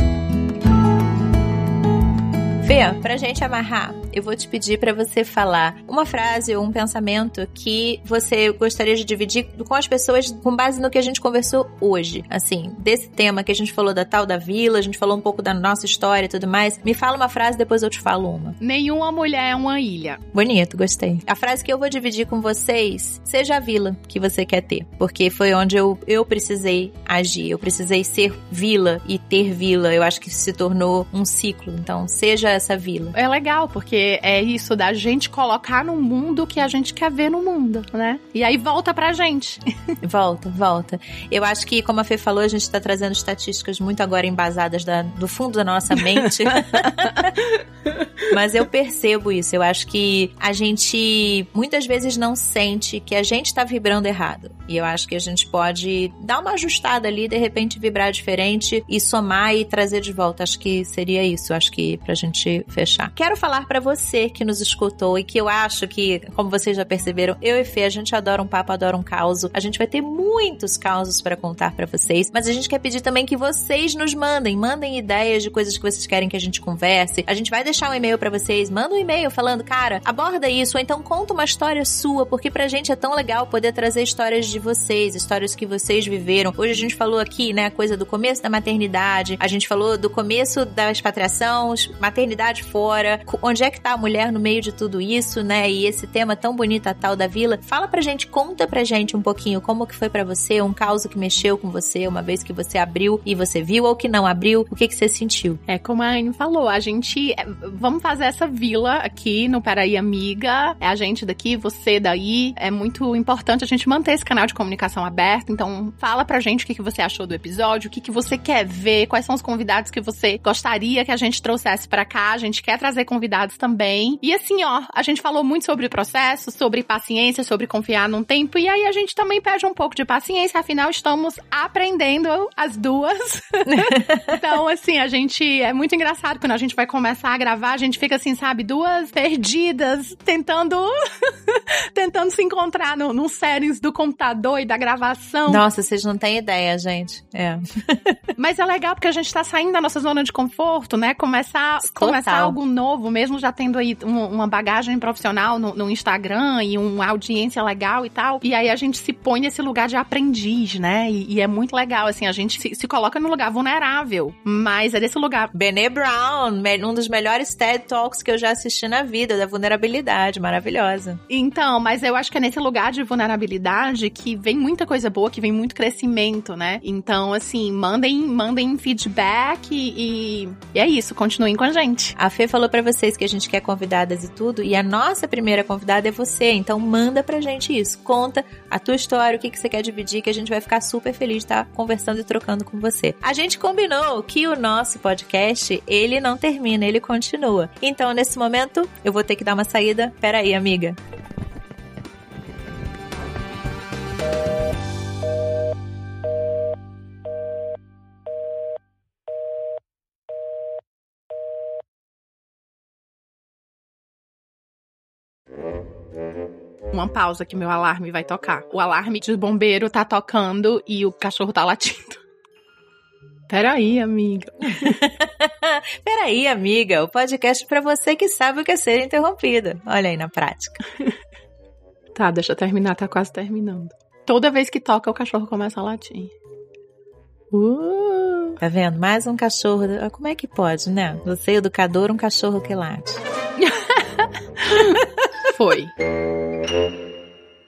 Fê, pra gente amarrar eu vou te pedir para você falar uma frase ou um pensamento que você gostaria de dividir com as pessoas com base no que a gente conversou hoje. Assim, desse tema que a gente falou da tal da vila, a gente falou um pouco da nossa história e tudo mais. Me fala uma frase, depois eu te falo uma. Nenhuma mulher é uma ilha. Bonito, gostei. A frase que eu vou dividir com vocês, seja a vila que você quer ter. Porque foi onde eu, eu precisei agir. Eu precisei ser vila e ter vila. Eu acho que se tornou um ciclo. Então, seja essa vila. É legal, porque é isso da gente colocar no mundo o que a gente quer ver no mundo, né? E aí volta pra gente. volta, volta. Eu acho que, como a Fê falou, a gente tá trazendo estatísticas muito agora embasadas da, do fundo da nossa mente. Mas eu percebo isso. Eu acho que a gente muitas vezes não sente que a gente tá vibrando errado. E eu acho que a gente pode dar uma ajustada ali, de repente vibrar diferente e somar e trazer de volta. Acho que seria isso. Acho que pra gente fechar. Quero falar para você que nos escutou e que eu acho que, como vocês já perceberam, eu e Fê, a gente adora um papo, adora um caos. A gente vai ter muitos causos para contar para vocês, mas a gente quer pedir também que vocês nos mandem, mandem ideias de coisas que vocês querem que a gente converse. A gente vai deixar um e-mail para vocês, manda um e-mail falando, cara, aborda isso, ou então conta uma história sua, porque pra gente é tão legal poder trazer histórias de vocês, histórias que vocês viveram. Hoje a gente falou aqui, né, a coisa do começo da maternidade, a gente falou do começo da expatriação, maternidade fora, onde é que a mulher no meio de tudo isso, né, e esse tema tão bonito, a tal da vila. Fala pra gente, conta pra gente um pouquinho como que foi para você, um caos que mexeu com você, uma vez que você abriu e você viu, ou que não abriu, o que que você sentiu? É, como a Anne falou, a gente, é, vamos fazer essa vila aqui no Paraí Amiga, é a gente daqui, você daí, é muito importante a gente manter esse canal de comunicação aberto, então fala pra gente o que, que você achou do episódio, o que, que você quer ver, quais são os convidados que você gostaria que a gente trouxesse para cá, a gente quer trazer convidados também. E assim, ó, a gente falou muito sobre o processo, sobre paciência, sobre confiar num tempo, e aí a gente também pede um pouco de paciência, afinal estamos aprendendo as duas. então, assim, a gente é muito engraçado quando a gente vai começar a gravar, a gente fica assim, sabe, duas perdidas, tentando tentando se encontrar no, nos settings do computador e da gravação. Nossa, vocês não têm ideia, gente. É. Mas é legal porque a gente tá saindo da nossa zona de conforto, né? Começar, começar algo novo, mesmo já tendo aí um, uma bagagem profissional no, no Instagram e uma audiência legal e tal. E aí a gente se põe nesse lugar de aprendiz, né? E, e é muito legal, assim, a gente se, se, coloca no lugar vulnerável. Mas é desse lugar. Bene Brown, um dos melhores TED Talks que eu já assisti na vida, da vulnerabilidade, maravilhosa. Então, mas eu acho que é nesse lugar de vulnerabilidade que vem muita coisa boa, que vem muito crescimento, né? Então, assim, mandem, mandem feedback e, e é isso, continuem com a gente. A Fê falou para vocês que a gente quer convidadas e tudo, e a nossa primeira convidada é você, então manda pra gente isso. Conta a tua história, o que, que você quer dividir, que a gente vai ficar super feliz de estar conversando e trocando com você. A gente combinou que o nosso podcast, ele não termina, ele continua. Então, nesse momento, eu vou ter que dar uma saída. Pera aí, amiga. Uma pausa que meu alarme vai tocar. O alarme de bombeiro tá tocando e o cachorro tá latindo. Peraí, amiga. Peraí, amiga. O podcast para você que sabe o que é ser interrompida. Olha aí na prática. tá, deixa eu terminar, tá quase terminando. Toda vez que toca, o cachorro começa a latir. Uh. Tá vendo? Mais um cachorro. Como é que pode, né? Você, educador, um cachorro que late. Foi.